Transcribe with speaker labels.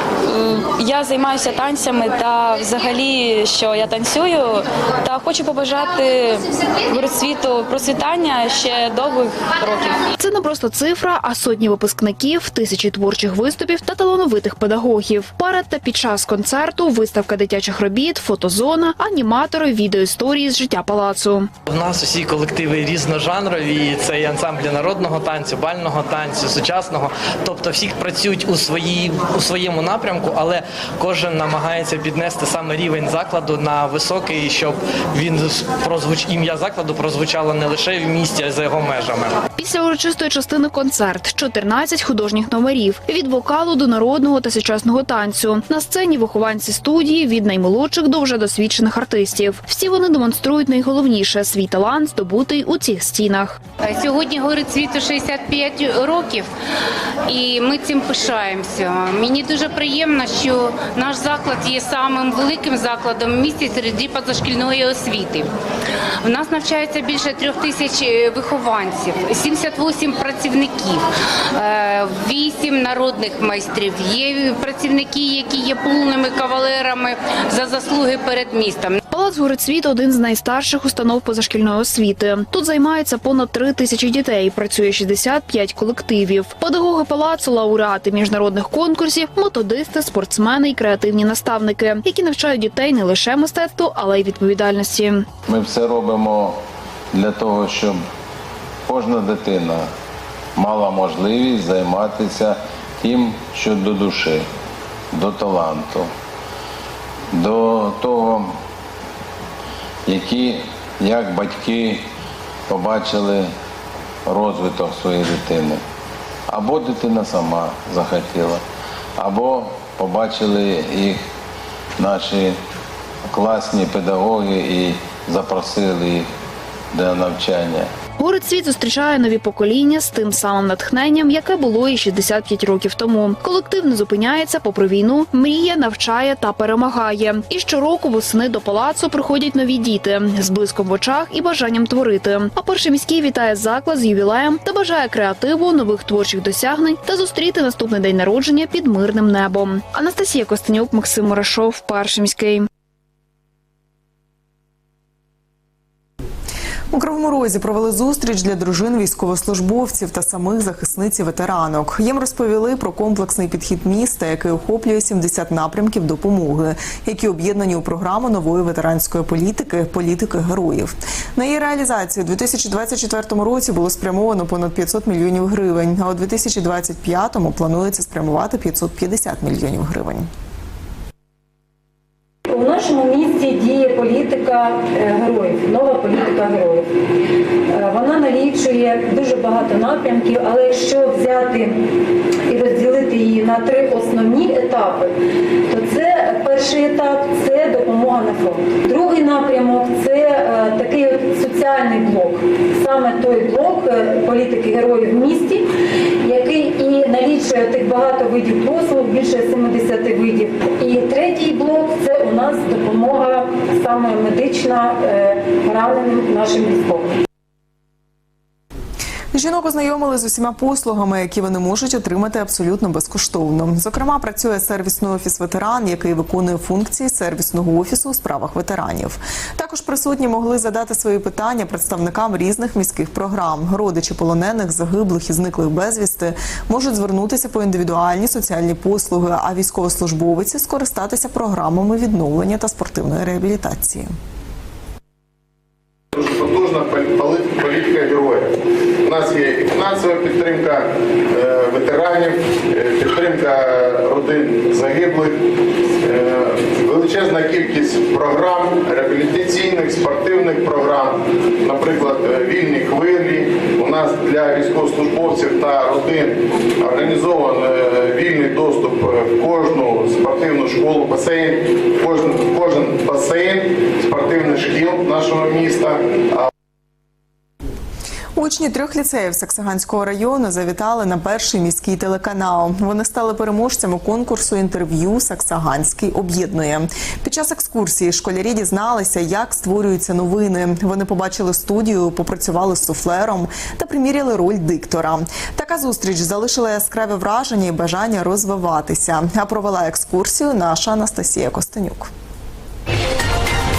Speaker 1: е, я займаюся танцями та взагалі, що я танцюю. Та хочу побажати Горецвіту процвітання ще довгих років.
Speaker 2: Це не просто цифра, а сотні випускників, тисячі творчих виступів та талановитих педагогів. Перед та під час концерту виставка дитячих робіт, фотозона, аніматори, відеоісторії з життя палацу.
Speaker 3: У нас усі колективи різножанрові. Це і ансамблі народного танцю, бального танцю, сучасного. Тобто всі працюють у своїй у своєму напрямку, але кожен намагається піднести саме рівень закладу на високий, щоб він прозвуч ім'я закладу прозвучало не лише в місті, а й за його межами.
Speaker 2: Після урочистої частини концерт 14 художніх номерів від вокалу до народного та сучасного танцю. На сцені вихованці студії від наймолодших до вже досвідчених артистів. Всі вони демонструють найголовніше свій талант, здобутий у цих стінах.
Speaker 4: Сьогодні горить світу 65 років, і ми цим пишаємося. Мені дуже приємно, що наш заклад є самим великим закладом в місті серед позашкільної освіти. В нас навчається більше трьох тисяч е, вихованців, 78 працівників, 8 народних майстрів. Є працівники, які є повними кавалерами за заслуги перед містом.
Speaker 2: Палац «Городцвіт» – один з найстарших установ позашкільної освіти. Тут займається понад три тисячі дітей. Працює 65 колективів. Педагоги палацу, лауреати міжнародних конкурсів, методисти, спортсмени і креативні наставники, які навчають дітей не лише мистецтву, але й відповідальності.
Speaker 5: Ми все робимо для того, щоб кожна дитина мала можливість займатися тим, що до душі, до таланту, до того, які, як батьки побачили розвиток своєї дитини. Або дитина сама захотіла, або побачили їх наші класні педагоги і запросили їх для навчання.
Speaker 2: Городцвіт зустрічає нові покоління з тим самим натхненням, яке було і 65 років тому. Колектив не зупиняється попри війну, мріє, навчає та перемагає. І щороку восени до палацу приходять нові діти з блиском в очах і бажанням творити. А перший міський вітає заклад з ювілеєм та бажає креативу, нових творчих досягнень та зустріти наступний день народження під мирним небом. Анастасія Костенюк, Максим Мурашов, перший міський.
Speaker 6: У Кривому Розі провели зустріч для дружин військовослужбовців та самих захисниць і ветеранок. Їм розповіли про комплексний підхід міста, який охоплює 70 напрямків допомоги, які об'єднані у програму нової ветеранської політики політики героїв. На її реалізацію у 2024 році було спрямовано понад 500 мільйонів гривень. А у 2025 планується спрямувати 550 мільйонів гривень.
Speaker 7: У нашому місті діє політика е, героїв, нова політика героїв. Е, Вона налічує дуже багато напрямків, але якщо взяти і розділити її на три основні етапи, то це перший етап це допомога на фронт. Другий напрямок це е, такий от соціальний блок, саме той блок політики героїв в місті, який і налічує тих багато видів послуг, більше 70 видів. І третій блок це у нас допомога саме медична е, пораненим нашим військовим.
Speaker 6: Жінок ознайомили з усіма послугами, які вони можуть отримати абсолютно безкоштовно. Зокрема, працює сервісний офіс ветеран, який виконує функції сервісного офісу у справах ветеранів. Також присутні могли задати свої питання представникам різних міських програм. Родичі полонених, загиблих і зниклих безвісти можуть звернутися по індивідуальні соціальні послуги, а військовослужбовиці скористатися програмами відновлення та спортивної реабілітації.
Speaker 8: Дуже потужна політика героїв. Нас є і фінансова підтримка е, ветеранів, е, підтримка родин загиблих, е, величезна кількість програм, реабілітаційних, спортивних програм, наприклад, вільні хвилі. У нас для військовослужбовців та родин організований вільний доступ в кожну спортивну школу, басейн, кожен, кожен басейн спортивних шкіл нашого міста.
Speaker 6: Учні трьох ліцеїв Саксаганського району завітали на перший міський телеканал. Вони стали переможцями конкурсу інтерв'ю Саксаганський об'єднує. Під час екскурсії школярі дізналися, як створюються новини. Вони побачили студію, попрацювали з суфлером та приміряли роль диктора. Така зустріч залишила яскраві враження і бажання розвиватися. А провела екскурсію наша Анастасія Костенюк.